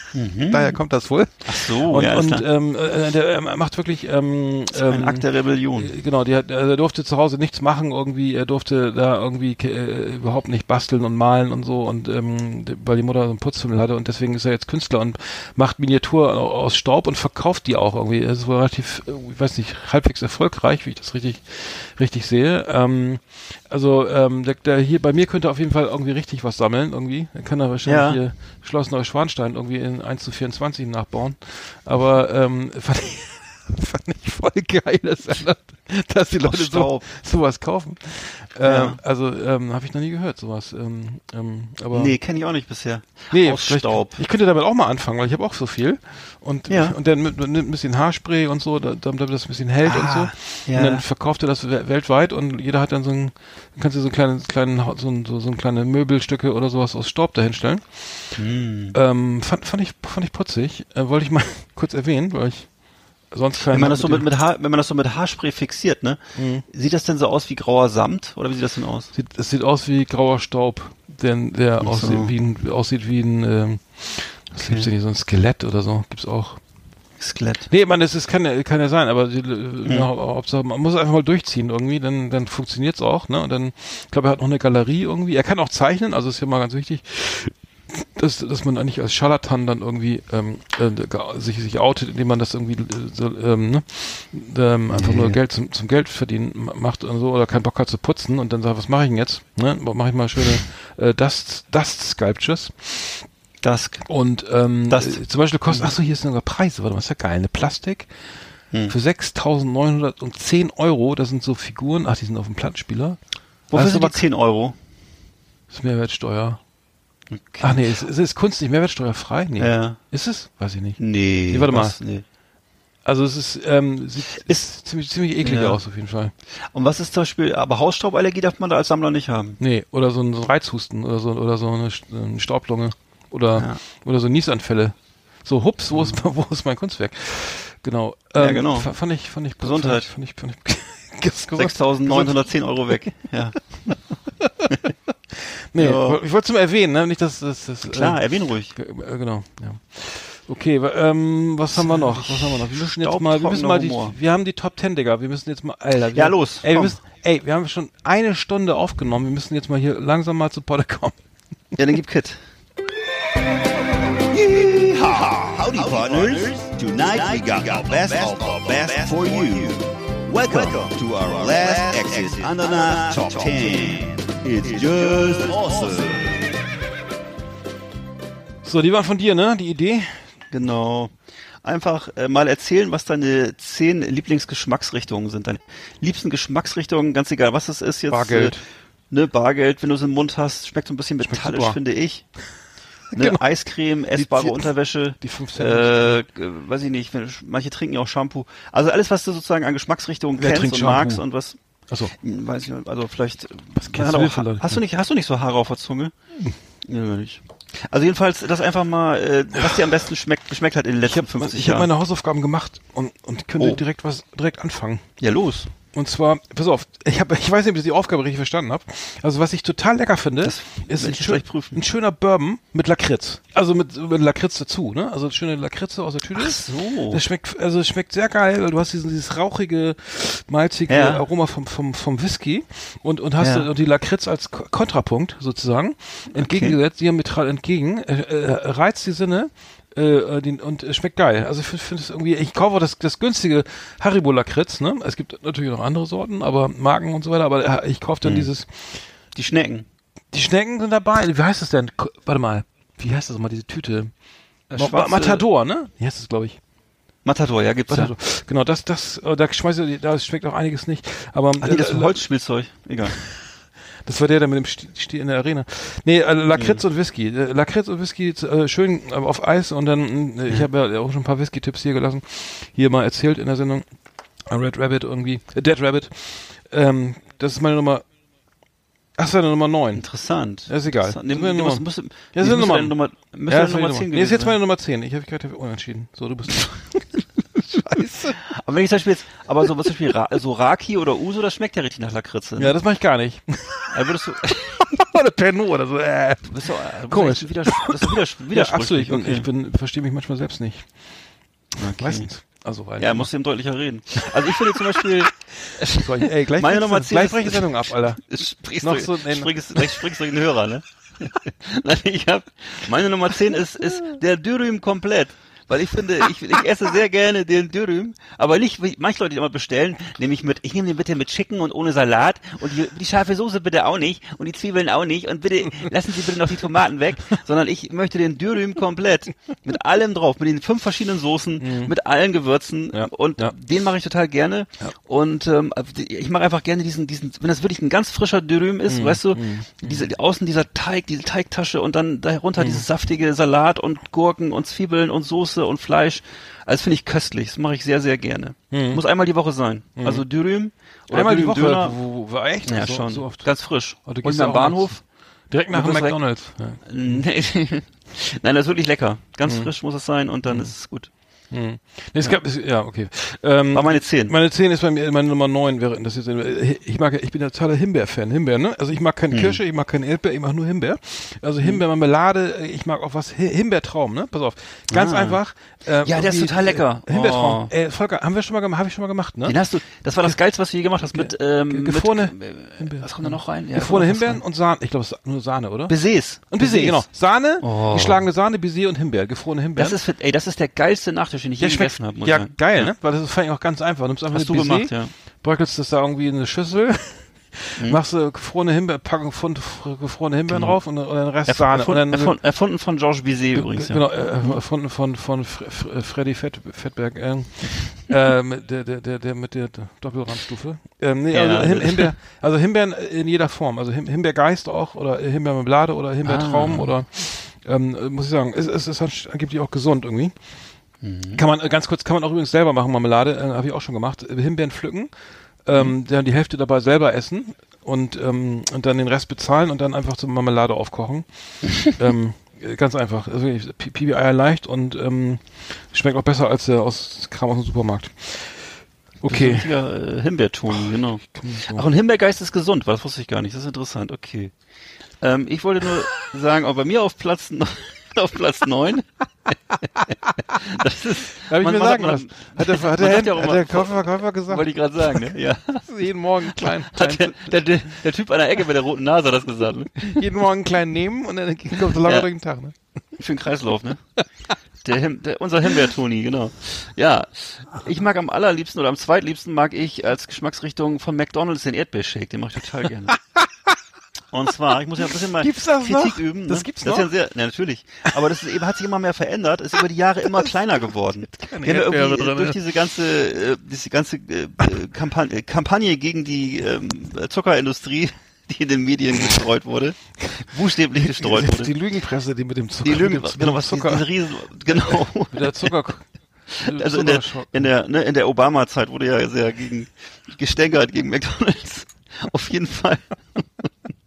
Daher kommt das wohl. Ach so, Und, ja, und ähm, äh, der er macht wirklich ähm, ein ähm, Akt der Rebellion. äh, Genau, hat, also er durfte zu Hause nichts machen irgendwie, er durfte da irgendwie äh, überhaupt nicht basteln und malen und so und ähm, weil die Mutter so einen Putzfimmel hatte und deswegen ist er jetzt Künstler und macht Miniatur au- aus Staub und verkauft die auch irgendwie. Er ist wohl relativ, äh, ich weiß nicht, halbwegs erfolgreich, wie ich das richtig, richtig sehe. Ähm, also ähm, der, der hier bei mir könnte auf jeden Fall irgendwie richtig was sammeln irgendwie. Er kann da wahrscheinlich Ja. hier Schloss Neuschwanstein irgendwie in 1 zu 24 nachbauen. Aber ähm, fand ich fand ich voll geil, dass, dass die Leute so, sowas kaufen. Ja. Ähm, also ähm, habe ich noch nie gehört, sowas. Ähm, ähm, aber Nee, kenne ich auch nicht bisher. Nee, Aus Staub. Ich könnte damit auch mal anfangen, weil ich habe auch so viel. Und, Ja. und dann mit, mit ein bisschen Haarspray und so, da- damit das ein bisschen hält und Ah, so. ja. Und dann verkauft er das we- weltweit und jeder hat dann so ein, dann kannst du so kleine, kleinen, so, ein- so, so ein kleine Möbelstücke oder sowas aus Staub dahinstellen. Hm. Ähm, fand, fand ich, fand ich putzig. Äh, wollte ich mal kurz erwähnen, weil ich sonst Wenn man das so mit, mit Haar, wenn man das so mit Haarspray fixiert, ne? Mhm. Sieht das denn so aus wie grauer Samt? Oder wie sieht das denn aus? Sieht, es sieht aus wie grauer Staub, denn der so. aussieht, wie ein, aussieht wie ein, ähm, was gibt's denn hier, so ein Skelett oder so, gibt's auch. Skelett. Nee, man, das ist, kann, ja- kann ja sein, aber die, ja, Hauptsache, man muss es einfach mal durchziehen irgendwie, dann, dann funktioniert's auch, ne? Und dann, ich glaube, er hat noch eine Galerie irgendwie. Er kann auch zeichnen, also ist ja mal ganz wichtig, dass, dass man eigentlich als Scharlatan dann irgendwie ähm, äh, sich, sich outet, indem man das irgendwie äh, so, ähm, ne? ähm, einfach nur Geld zum, zum Geld verdienen ma- macht und so oder keinen Bock hat zu putzen und dann sagt, was mache ich denn jetzt? Ne? Mache ich mal schöne äh, Dust, Dust Sculptures. Dusk. Und ähm, Das- äh, zum Beispiel kostet, ach so, hier sind sogar Preise, warte mal, ist ja geil, eine Plastik Hm. für 6.910 Euro, das sind so Figuren, ach, die sind auf dem Plattenspieler. Wofür du, sind die was- 10 Euro? Das ist Mehrwertsteuer. Ach nee, ist, ist, ist Kunst nicht mehrwertsteuerfrei? Nee. Ja. Ist es? Weiß ich nicht. Nee. Nee, warte mal. was? Nee. Also es ist, ähm, sieht Ist- ziemlich, ziemlich eklig Ja. aus auf jeden Fall. Und was ist zum Beispiel, aber Hausstauballergie darf man da als Sammler nicht haben. Nee, oder so ein, so ein Reizhusten oder so, oder so eine, eine Staublunge oder, Ja. oder so Niesanfälle. So, hups, wo ist, wo ist mein Kunstwerk? Genau. Ja, genau. fa- Fand ich, fand ich, Gesundheit. Fand ich, fand ich, fand ich, 6.910 Euro weg. Ja. Nee, Ja. ich wollte es nur erwähnen, ne? Nicht, dass das, das Klar, äh, erwähnen ruhig. Äh, Genau, ja. Okay, ähm, was haben wir noch? Was haben wir noch? Wir müssen jetzt mal, wir müssen mal die, wir haben die Top 10, Digga. Wir müssen jetzt mal, Alter. Wir, Ja, los, Ey, wir komm. müssen, ey, wir haben schon eine Stunde aufgenommen. Wir müssen jetzt mal hier langsam mal zu Potte kommen. Ja, dann gib Kit. Yeehaw! Howdy, partners. Tonight we got the best of the best for you. Welcome to our last Exit Ananas Top 10. It's just awesome. So, die waren von dir, ne? Die Idee? Genau. Einfach äh, mal erzählen, was deine zehn Lieblingsgeschmacksrichtungen sind. Deine liebsten Geschmacksrichtungen, ganz egal, was es ist jetzt. Bargeld. Äh, ne, Bargeld, wenn du es im Mund hast, schmeckt so ein bisschen metallisch, finde ich. Ne, Genau. Eiscreme, essbare vier- Unterwäsche. die fünf Cent. äh, äh, weiß ich nicht, wenn, manche trinken ja auch Shampoo. Also alles, was du sozusagen an Geschmacksrichtungen Wer kennst und Shampoo? magst und was. Achso. Hm, Weiß ich nicht, also vielleicht. Was kennst man du auch, Leute? hast du nicht, hast du nicht so Haare auf der Zunge? Ja, nicht. Also jedenfalls, das einfach mal, äh, was dir am besten schmeckt, geschmeckt hat in den Ich letzten habe 50 ich hab Jahren. meine Hausaufgaben gemacht und, und könnte Oh. direkt was direkt anfangen. ja, los. Und zwar, pass auf, ich habe, ich weiß nicht, ob ich die Aufgabe richtig verstanden habe. Also was ich total lecker finde, Das ist ein, schön, ein schöner Bourbon mit Lakritz. Also mit, mit Lakritz dazu, ne? Also schöne Lakritze aus der Tüte. Ach so. Das schmeckt, also schmeckt sehr geil, weil du hast diesen, dieses rauchige, malzige Ja. Aroma vom, vom, vom Whisky und, und hast Ja. du die Lakritz als Ko- Kontrapunkt sozusagen entgegengesetzt, diametral entgegen, äh, äh, reizt die Sinne, äh, den, und es schmeckt geil. Also ich finde find es irgendwie, ich kaufe das, das günstige Haribo Lakritz, ne? Es gibt natürlich noch andere Sorten, aber Marken und so weiter, aber äh, ich kaufe dann dieses, Die Schnecken. die Schnecken sind dabei. Wie heißt das denn? Warte mal. Wie heißt das mal, diese Tüte? Äh, Ma- schwarze- Matador, ne? Wie heißt das, glaube ich? Matador, ja, gibt's Matador. ja. Genau, das, das, äh, da schmeiße ich, da schmeckt auch einiges nicht. Aber Ach nee, das ist äh, ein Holzspielzeug. Egal. das war der, der mit dem Sti- Stiel in der Arena. Nee, äh, Lakritz Mhm. und Whisky. Äh, Lakritz und Whisky äh, schön äh, auf Eis und dann, äh, ich habe ja auch schon ein paar Whisky-Tipps hier gelassen, hier mal erzählt in der Sendung. Red Rabbit irgendwie, äh, Dead Rabbit. Ähm, das ist meine Nummer. Ach, das ist deine Nummer 9. Interessant. Ja, ist egal. Nee, Das ist musst, Nummer. musst, Ja, nee, das deine Nummer, müsste Ja, das ist, Nummer meine 10 Nummer. gewesen nee, ist jetzt meine. Nummer 10. Ich habe gerade unentschieden. So, du bist. Scheiße. Aber wenn ich zum Beispiel jetzt, aber so was zum Beispiel Ra so Raki oder Uso, das schmeckt ja richtig nach Lakritze. Ja, das mache ich gar nicht. Da würdest du, oder Pernod oder so. Äh. du bist doch, du bist Komisch. echt Widers das ist widers Ja, widersprüchlich. absolut. Ich, okay. ich bin, verstehe mich manchmal selbst nicht. okay. Meistens. Also, weil. Ja, musst du ihm deutlicher reden. Also ich finde zum Beispiel, Soll ich, ey, gleich Meine du- Nummer 10 Gleich ist- breche ich die Sendung ab, Alter. sprichst Noch du, so- nee, springst, gleich springst du in den Hörer, ne? Nein, ich hab, meine Nummer 10 ist, ist der Dürüm komplett. Weil ich finde, ich, ich esse sehr gerne den Dürüm, aber nicht, wie manche Leute die immer bestellen, nämlich mit, ich nehme den bitte mit Chicken und ohne Salat und die, die scharfe Soße bitte auch nicht und die Zwiebeln auch nicht und bitte lassen Sie bitte noch die Tomaten weg, sondern ich möchte den Dürüm komplett mit allem drauf, mit den fünf verschiedenen Soßen, mit allen Gewürzen Ja, und ja. den mache ich total gerne und ähm, ich mache einfach gerne diesen, diesen, wenn das wirklich ein ganz frischer Dürüm ist, weißt du, diese außen dieser Teig, diese Teigtasche und dann darunter dieses saftige Salat und Gurken und Zwiebeln und Soße und Fleisch. Also finde ich köstlich. Das mache ich sehr, sehr gerne. Muss einmal die Woche sein. Also Dürüm oder Einmal die Dürüm Woche, Döner. wo, wo, echt? Ja, so, schon. So oft. Ganz frisch. Oh, du und am Bahnhof. Direkt nach dem. McDonalds. Ja. Nee. Nein, das ist wirklich lecker. Ganz Mhm. frisch muss es sein und dann ist es gut. Nee, es gab, es, ja, okay. Ähm, War meine 10. Meine 10 ist bei mir, meine Nummer 9 wäre, das äh, ich mag, ja- ich bin ja totaler Himbeer-Fan, Himbeer, ne? Also ich mag Hm. keine Kirsche, ich mag keine Erdbeer, ich mag nur Himbeer. Also Himbeermarmelade, äh, ich mag auch was, Hi- Himbeertraum, ne? Pass auf. Ganz Ah. einfach. Äh, Ja, der ist total lecker. Äh, Himbeertraum. Oh. Äh, Volker, haben wir schon mal gemacht, habe ich schon mal gemacht, ne? Den hast du, das war das Geilste, was du je gemacht hast mit, ähm, ge- gefrorene mit, äh, Himbeer. was kommt da noch rein? Ja, Gefrorene Himbeeren und Sahne. Ich glaube, nur Sahne, oder? Baises. und Baiser, genau. Sahne, Oh. geschlagene Sahne, Baiser und Himbeer. Gefrorene Himbeeren. Das ist, ey, das ist der geilste Nachtisch, den ich schmeckt, gegessen habe, ja, sagen. geil, ne? Weil das ist vor allem auch ganz einfach. Du nimmst einfach Hast eine du Baiser, gemacht, ja. bröckelst das da irgendwie in eine Schüssel, Mhm. machst du gefrorene Himbeer, Packung fr- gefrorene Himbeeren Genau. drauf und, und den Rest Erf Sahne. erfunden, und dann, erfunden, erfunden von Georges Bizet übrigens. Ja. Genau, äh, erfunden von, von Fre Fre Freddy Fett Fettberg, äh, äh, mit der, der, der, der mit der Doppelrandstufe. Ähm, nee, Ja. also, Him Himbeer, also Himbeeren in jeder Form, also Him Himbeergeist auch oder Himbeermarmelade oder Himbeertraum Ah. oder ähm, äh, muss ich sagen, es, es ist angeblich auch gesund irgendwie. Mhm. Kann man äh, ganz kurz, kann man auch übrigens selber machen, Marmelade, äh, habe ich auch schon gemacht. Äh, Himbeeren pflücken, ähm, Mhm. dann die Hälfte dabei selber essen und ähm, und dann den Rest bezahlen und dann einfach zur Marmelade aufkochen. ähm, äh, ganz einfach, also PBI leicht und ähm, schmeckt auch besser als der aus Kram aus dem Supermarkt. Okay. Richtiger äh, Himbeerton, genau. so. Ach, und Himbeergeist ist gesund, das wusste ich gar nicht. Das ist interessant, okay. Ähm, ich wollte nur sagen, auch bei mir auf Platz auf Platz 9. das ist, Darf ich man- mir man sagen man- was? Hat der, hat der, sagt ja auch hat der Käufer, Verkäufer gesagt? Wollte ich gerade sagen, ne? Ja. jeden Morgen klein, Hat der, der, der, der Typ an der Ecke mit der roten Nase hat das gesagt, ne? jeden Morgen klein nehmen und dann kommt so lange Ja. durch den Tag, ne? Für den Kreislauf, ne? Der, Him, der unser Himbeer-Toni, genau. Ja, ich mag am allerliebsten oder am zweitliebsten mag ich als Geschmacksrichtung von McDonald's den Erdbeershake, den mag ich total gerne. Und zwar, ich muss ja ein bisschen mal Gibt's das Kritik noch? üben. Ne? Das gibt's das noch? Ist ja sehr, ja, natürlich. Aber das ist eben, hat sich immer mehr verändert, ist über die Jahre immer kleiner geworden. Wir haben ja irgendwie drin, durch diese ganze, äh, diese ganze äh, äh, Kampagne, Kampagne gegen die ähm, Zuckerindustrie, die in den Medien gestreut wurde, buchstäblich gestreut wurde. Die Lügenpresse, die mit dem Zucker, Die Lügen, mit dem, genau, was die, Zucker, diese riesen, genau. mit der Zucker, mit Also in der, in der, ne, in der Obama-Zeit wurde ja sehr gegen, gestänkert gegen McDonalds. Auf jeden Fall.